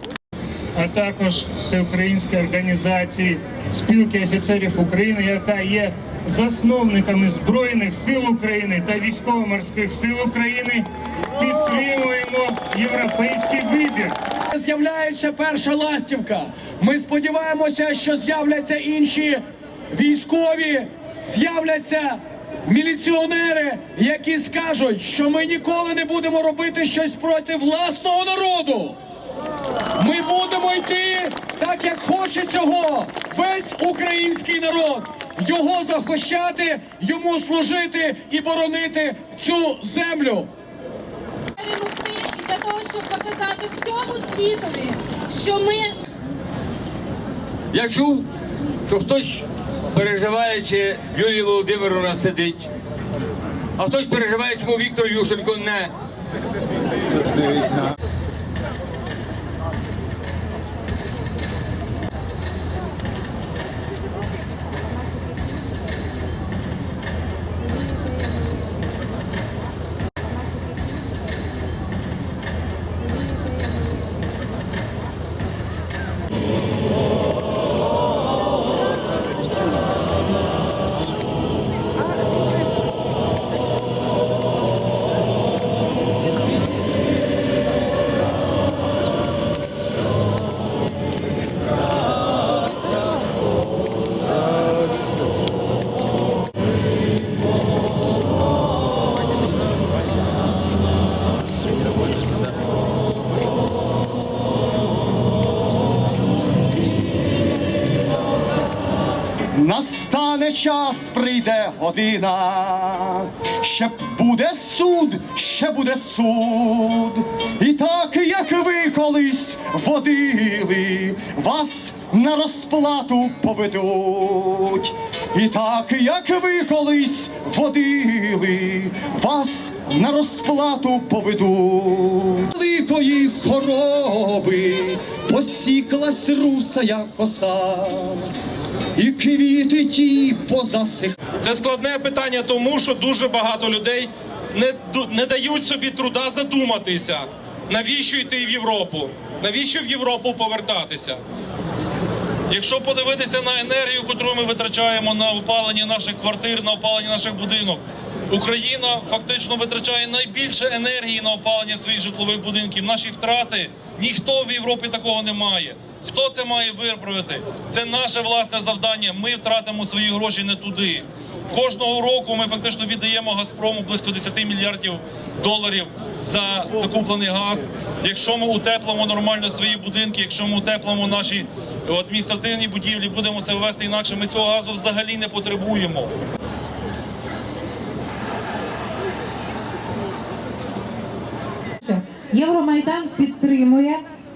а також всеукраїнської організації спілки офіцерів України, яка є засновниками Збройних сил України та військово-морських сил України, підтримуємо європейський вибір. З'являється перша ластівка. Ми сподіваємося, що з'являться інші військові, з'являться міліціонери, які скажуть, що ми ніколи не будемо робити щось проти власного народу. Ми будемо йти так, як хоче цього весь український народ. Його захищати, йому служити і боронити цю землю. Перемогти і для того, щоб показати всьому світові, що ми Я чув, що хтось переживає, чи Юлія Володимировна сидить, а хтось переживає, чому Віктор Юшенко не. Настане час, прийде година, ще буде суд, ще буде суд. І так, як ви колись водили, вас на розплату поведуть. І так, як ви колись водили, вас на розплату поведуть. Великої хороби посіклась русая коса. І квіти ті позасих. Це складне питання, тому що дуже багато людей не, не дають собі труда задуматися, навіщо йти в Європу, навіщо в Європу повертатися. Якщо подивитися на енергію, яку ми витрачаємо на опалення наших квартир, на опалення наших будинок, Україна фактично витрачає найбільше енергії на опалення своїх житлових будинків. Наші втрати ніхто в Європі такого не має. Хто це має виправити? Це наше власне завдання. Ми втратимо свої гроші не туди. Кожного року ми фактично віддаємо Газпрому близько 10 мільярдів доларів за закуплений газ. Якщо ми утеплимо нормально свої будинки, якщо ми утеплимо наші адміністративні будівлі, будемо себе вести інакше. Ми цього газу взагалі не потребуємо. Євромайдан підтримує